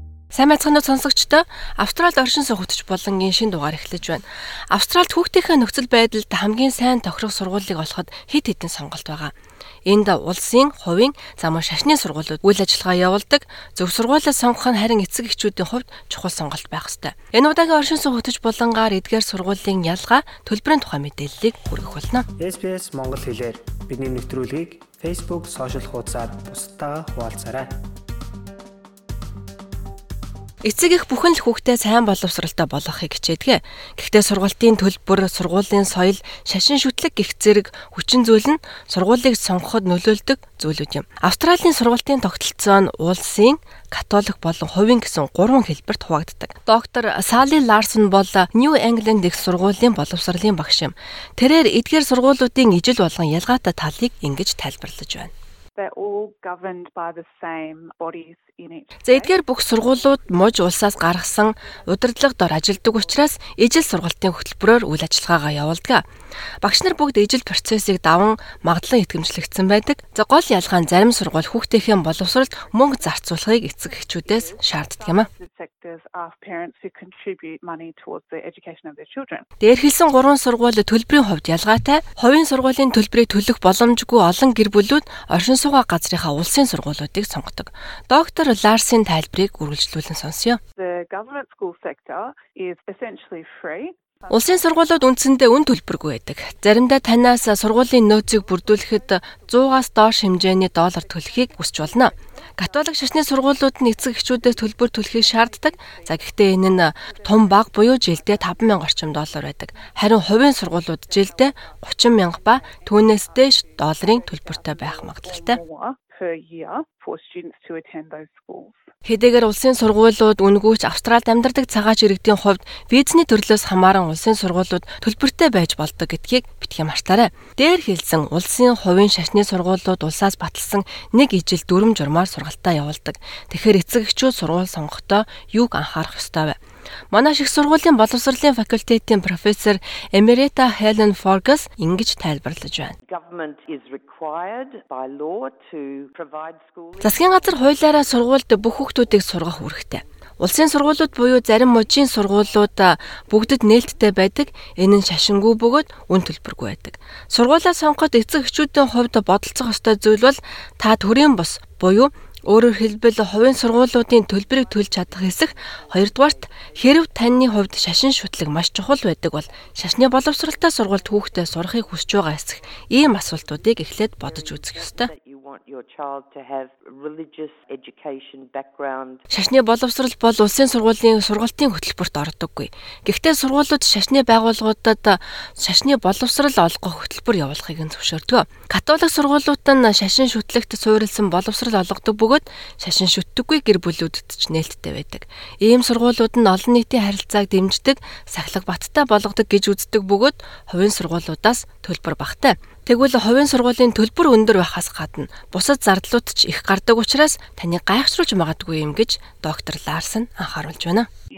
Сайн байцгаана уу сонсогчдоо. Австралид оршин суугч болонгийн шин дугаар эхлэж байна. Австралид хүүхдийнхээ нөхцөл байдалд хамгийн сайн тохирох сургуулийг олоход хэд хэдэн сонголт байгаа. Энд улсын, хувийн, замун шашны сургуулиуд үйл ажиллагаа явуулдаг. Зөв сургуулиа сонгох нь харин эцэг эхчүүдийн хувьд чухал сонголт байх ёстой. Энэ удаагийн оршин суугч болонгаар эдгээр сургуулийн ялгаа, төлбөрийн тухай мэдээллийг хүргэх болно. SPS Монгол хэлээр бидний нэвтрүүлгийг Facebook сошиал хуудасаар бусдаа хуваалцаарай. Эцэг их бүхэн л хүүхдээ сайн боловсралтай болгохыг хичээдэг. Гэхдээ сургалтын төлбөр, сургуулийн соёл, шашин шүтлэг гих зэрэг хүчин зүйл нь сургуулийг сонгоход нөлөөлдөг зүйлүүд юм. Австралийн сургалтын тогтолцоо нь улсын, католик болон хувийн гэсэн гурван хэлбэрт хуваагддаг. Доктор Сали Ларсон бол New England их сургуулийн боловсролын багш юм. Тэрээр эдгээр сургуулиудын ижил болгон ялгаатай талыг ингэж тайлбарлаж байна they're all governed by the same bodies. За эдгээр бүх сургуулиуд муж улсаас гаргасан удирдлага дор ажилладаг учраас ижил сургалтын хөтөлбөрөөр үйл ажиллагаагаа явуулдаг. Багш нар бүгд ижил процессыг даван магадлан итгэмжлэгдсэн байдаг. За гол ялгаа нь зарим сургууль хүүхдийнхээ боловсролд мөнгө зарцуулахыг эцэг эхчүүдээс шаарддаг юм а. Дээр хэлсэн гурван сургууль төлбөрийн хувьд ялгаатай. Хувийн сургуулийн төлбөрийг төлөх боломжгүй олон гэр бүлүүд оршин суугаа газрынхаа улсын сургуулиудыг сонгодог. Доктор Ларсын тайлбарыг үргэлжлүүлэн сонсъё. Улсын сургуулиуд үндсэндээ үн төлбөргүй байдаг. Заримдаа танаас сургуулийн нөөцийг бүрдүүлэхэд 100-аас доош хэмжээний доллар төлөхийг хүсч болно. Католик шашны сургуулиуд нь эцэг эхчүүдээс төлбөр төлөхийг шаарддаг. За гэхдээ энэ нь тун баг буюу жилдээ 50000 орчим доллар байдаг. Харин хувийн сургуулиуд жилдээ 30000 ба түүнээс дээш долларын төлбөртэй байх магадлалтай per year for students to attend those schools. Хэдийгээр улсын сургуулиуд үнгүүч Австралид амьдардаг цагаач иргэдийн хувьд визний төрлөөс хамааран улсын сургуулиуд төлбөртэй байж болдог гэдгийг битгий мартаарай. Дээр хэлсэн улсын хувийн шашны сургуулиуд улсаас баталсан нэг ижил дүрм журмаар сургалтаа явуулдаг. Тэгэхээр эцэг эхчүүд сургууль сонгохдоо юуг анхаарах ёстой вэ? Манай их сургуулийн боловсролын факультетийн профессор Emerita Helen Forgas ингэж тайлбарлаж байна. Засгийн газар хуулиараа сургуульд бүх хүүхдүүдийг сургах үүрэгтэй. Улсын сургуулиуд буюу зарим мужийн сургуулиуд бүгдэд нээлттэй байдаг. Энэ нь шашингүй бөгөөд үн төлбөргүй байдаг. Сургуулаа сонгоход эцэг эхчүүдийн хувьд бодолцох ёстой зүйл бол та төрийн бос буюу Өөрөөр хэлбэл хувийн сургуулиудын төлбөрийг төлж чадах хэсэг хоёрдугаарт хэрв таны хувьд шашин шүтлэг маш чухал байдаг бол шашны боловсралтай сургуульд хүүхдээ сурахыг хүсэж байгаа эсэх ийм асуултуудыг эхлээд бодож үзэх ёстой. Шашны боловсрал бол улсын сургуулийн сургалтын хөтөлбөрт ордоггүй. Гэхдээ сургуулиуд шашны байгууллагуудад шашны боловсрал олгох хөтөлбөр явуулахыг нь зөвшөөрдөг. Католик сургуулиуд нь шашин шүтлэгт суурилсан боловсрал олгодог бөгөөд шашин шүтдэггүй гэр бүлүүдэд ч нээлттэй байдаг. Ийм сургуулиуд нь олон нийтийн харилцааг дэмждэг, сахилга баттай болгодог гэж үздэг бөгөөд хувийн сургуулиудаас төлбөр багтай. Тэгвэл хувийн сургуулийн төлбөр өндөр байхаас гадна бусад зардлууд ч их гардаг учраас таны гайхшруулж магадгүй юм гэж доктор Ларсон анхааруулж байна.